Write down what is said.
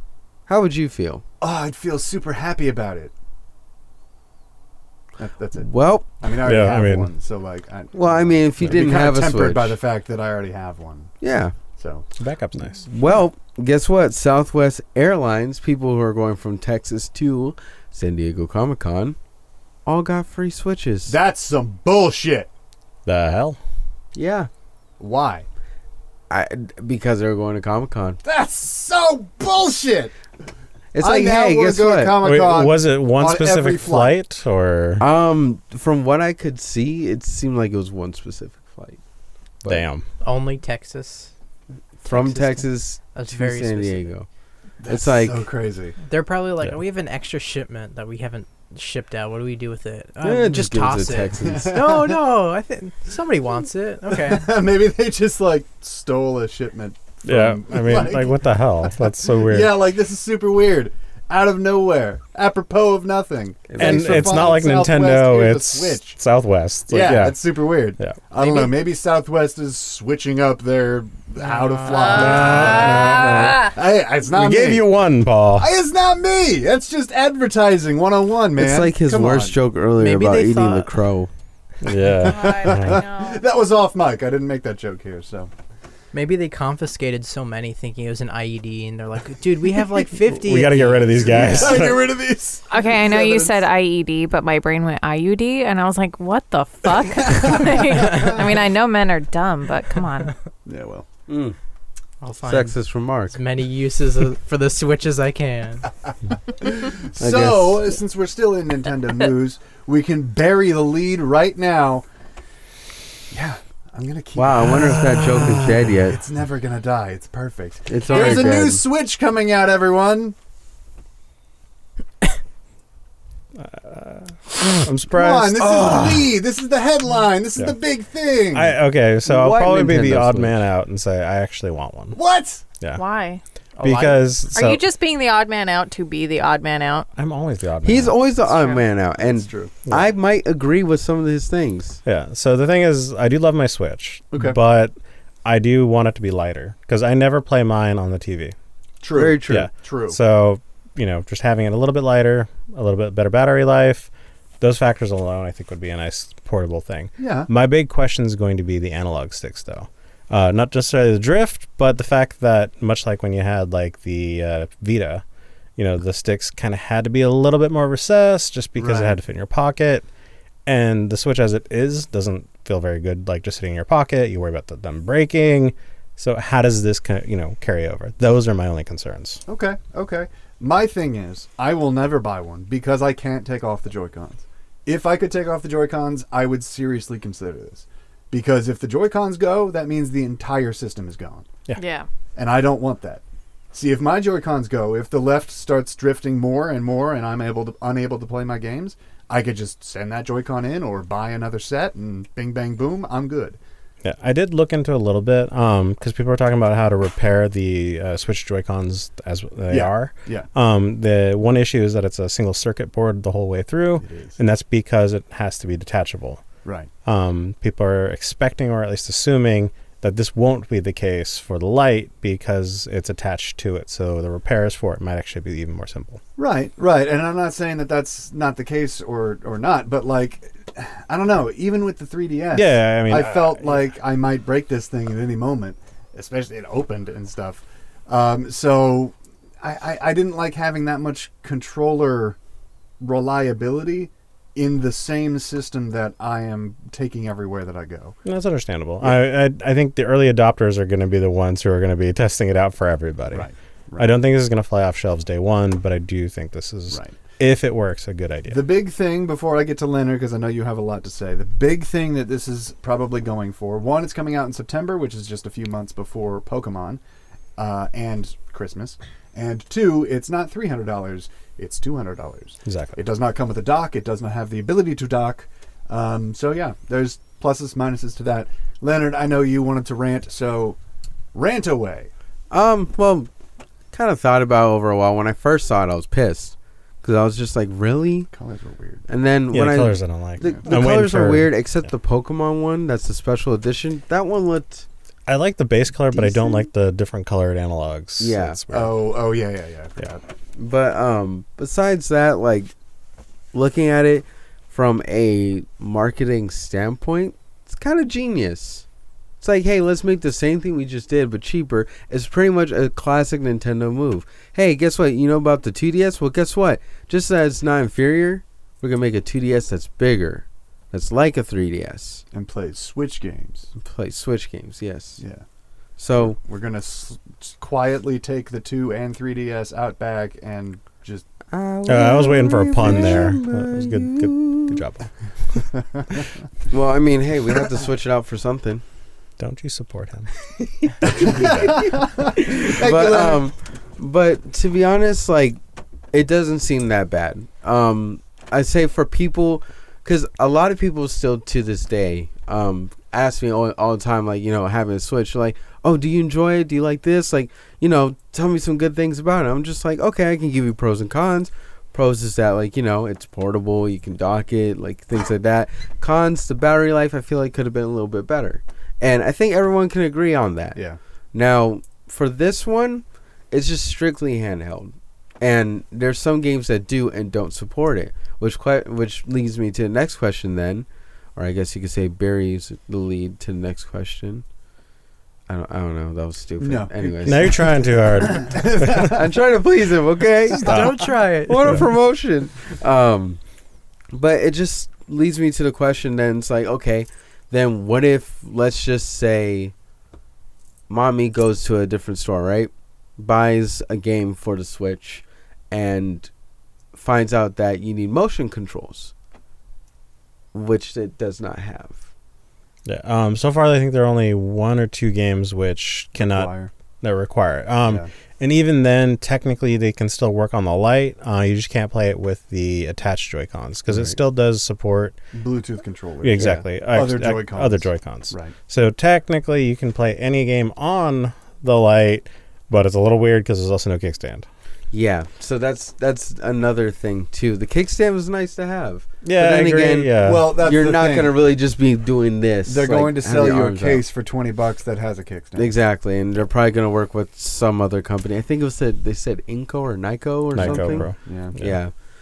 How would you feel? Oh, I'd feel super happy about it. That- that's it. Well, I mean, I already Yeah, I have mean- one, so like, I, well, I mean, if you it'd be didn't kinda have a tempered switch, by the fact that I already have one. yeah. So So backup's nice. Well, guess what? Southwest Airlines people who are going from Texas to San Diego Comic Con all got free switches. that's some bullshit. The hell? yeah, Why? I, because they're going to Comic Con. That's so bullshit. It's I like, now hey, wanna guess go to what? Comic Wait, Con. was it one on every specific flight. flight. or? um, from what I could see, it seemed like it was one specific flight but- Damn. Only Texas. from Texas Texas, That's to very San specific. Diego. That's it's like- so crazy. They're probably like, Yeah. we have an extra shipment that we haven't shipped out. What do we do with it? Uh, Yeah, just give toss to it. Texans. no, no. I think somebody wants it. Okay. Maybe they just like stole a shipment. From, Yeah, I mean, like, what the hell? That's so weird. Yeah, like this is super weird. Out of nowhere, apropos of nothing. and Thanks for it's not finding like Southwest, Nintendo. here's a It's Switch. Southwest. It's like, yeah, yeah, it's super weird. Yeah. I don't Maybe- know. Maybe Southwest is switching up their how to fly. Ah! Hey, it's we not me. gave you one, Paul. Hey, It's not me. That's just advertising 101, man. It's like his Come worst on. joke earlier Maybe about they eating the thought- "Oh, crow. yeah. God, I know. That was off mic. I didn't make that joke here, so. Maybe they confiscated so many thinking it was an IED, and they're like, dude, we have like 50. We got to get rid of these guys. Gotta get rid of these. Okay, I know you Evidence. said IED, but my brain went IUD, and I was like, what the fuck? Like, I mean, I know men are dumb, but come on. Yeah, well. Mm, I'll find sexist remark. as many uses of, for the Switch as I can. So, since we're still in Nintendo news, we can bury the lead right now. Yeah, I'm going to keep Wow, I wonder if that joke is dead yet. It's never going to die. It's perfect. It's already There's a dead. new Switch coming out, everyone. I'm Come on, surprised. this is the lead. This is the headline. This is Yeah. the big thing. I, okay, so I'll What probably be the Nintendo odd Switch? man out and say I actually want one what? Why? because so Are you just being the odd man out to be the odd man out? I'm always the odd man. He's out. always the odd true. man out, It's and true. I might agree with some of his things. yeah. So the thing is, I do love my Switch, Okay. but I do want it to be lighter because I never play mine on the TV. True. Very true. Yeah. True. So you know, just having it a little bit lighter, a little bit better battery life, those factors alone, I think would be a nice portable thing. yeah. My big question is going to be the analog sticks, though. Uh, not necessarily the drift, but the fact that much like when you had like the uh, Vita, you know, the sticks kind of had to be a little bit more recessed just because Right. it had to fit in your pocket. And the Switch, as it is, doesn't feel very good. Like just sitting in your pocket, you worry about the, them breaking. So how does this, kind of, you know, carry over? Those are my only concerns. Okay. Okay. My thing is, I will never buy one because I can't take off the Joy Cons. If I could take off the Joy Cons, I would seriously consider this. Because if the Joy Cons go, that means the entire system is gone. Yeah. Yeah. And I don't want that. See, if my Joy Cons go, if the left starts drifting more and more and I'm able to, unable to play my games, I could just send that Joy Con in or buy another set and bing, bang, boom, I'm good. Yeah, I did look into it a little bit because people were talking about how to repair the uh, Switch Joy Cons as they Yeah. are. Yeah. Um, the one issue is that it's a single circuit board the whole way through, It is. and that's because it has to be detachable. Right. Um, people are expecting, or at least assuming, that this won't be the case for the light because it's attached to it. So the repairs for it might actually be even more simple. Right, right, and I'm not saying that that's not the case or or not, but like, I don't know. Even with the 3ds, Yeah, I mean, uh, I felt like I might break this thing at any moment, especially it opened and stuff. Um, so I, I I didn't like having that much controller reliability in the same system that I am taking everywhere that I go. And That's understandable. I, I I think the early adopters are going to be the ones who are going to be testing it out for everybody. Right, I don't think this is going to fly off shelves day one, but I do think this is, Right. if it works, a good idea. The big thing before I get to Leonard, because I know you have a lot to say, the big thing that this is probably going for one, it's coming out in September, which is just a few months before Pokemon uh, and Christmas. And two, it's not $300, it's $200. exactly. It does not come with a dock, it does not have the ability to dock. Um, so, yeah, there's pluses, minuses to that. Leonard, I know you wanted to rant, so rant away. Um, well, kind of thought about it over a while. When I first saw it, I was pissed because I was just like, really? Colors were weird. And then Yeah, when the I colors I don't like. the, I'm the waiting colors are for- weird, except yeah. the Pokemon one. That's the special edition. That one looked. I like the base color, but I don't Decent. like the different colored analogs. Yeah. It's weird. Oh, oh yeah, yeah, yeah. I Yeah. forgot. But um, besides that, like looking at it, from a marketing standpoint, it's kind of genius. It's like, hey, let's make the same thing we just did but cheaper. It's pretty much a classic Nintendo move. Hey, guess what? You know about the 2DS? Well, guess what? Just that it's not inferior, we're gonna make a 2DS that's bigger, that's like a 3DS. and play Switch games. Play Switch games, yes. Yeah. So We're going to s- s- quietly take the 2 and 3DS out back and just. Uh, I was waiting for a pun there. That was good. Good, good job. Well, I mean, hey, we have to switch it out for something. Don't you support him? you, but Leonard. um, but to be honest, like, it doesn't seem that bad. Um, I say for people, because a lot of people still to this day um ask me all, all the time, like you know, having a switch, like, oh, do you enjoy it? Do you like this? Like, you know, tell me some good things about it. I'm just like, okay, I can give you pros and cons. Pros is that like you know it's portable, you can dock it, like things like that. Cons, the battery life I feel like could have been a little bit better, and I think everyone can agree on that. Yeah. Now, for this one, it's just strictly handheld. And there's some games that do and don't support it, which que- which leads me to the next question then, or I guess you could say buries the lead to the next question. I don't, I don't know. That was stupid. No. Anyways, now you're trying too hard. I'm trying to please him. Okay. Don't try it. What a promotion. Um, but it just leads me to the question then it's like, okay, then what if, let's just say, mommy goes to a different store, right? Buys a game for the Switch and finds out that you need motion controls, which it does not have. Yeah, um, so far, I think there are only one or two games which cannot Wire. that require. it. Um, Yeah. And even then, technically, they can still work on the light. Uh, you just can't play it with the attached Joy Cons because it Right. still does support Bluetooth controller. Yeah, exactly Other Ex- ex- Joy-Cons. Other Joy Cons. Right. So technically, you can play any game on the light, but it's a little weird because there's also no kickstand. Yeah, so that's that's another thing too. The kickstand was nice to have. Yeah, then I agree, again, yeah. Well, that's You're the not thing. gonna really just be doing this. They're like, going to have sell your you a arms out. case for 20 bucks that has a kickstand. Exactly, and they're probably going to work with some other company. I think it was said they said Inco or Nyko or Night something. GoPro. Yeah. Yeah.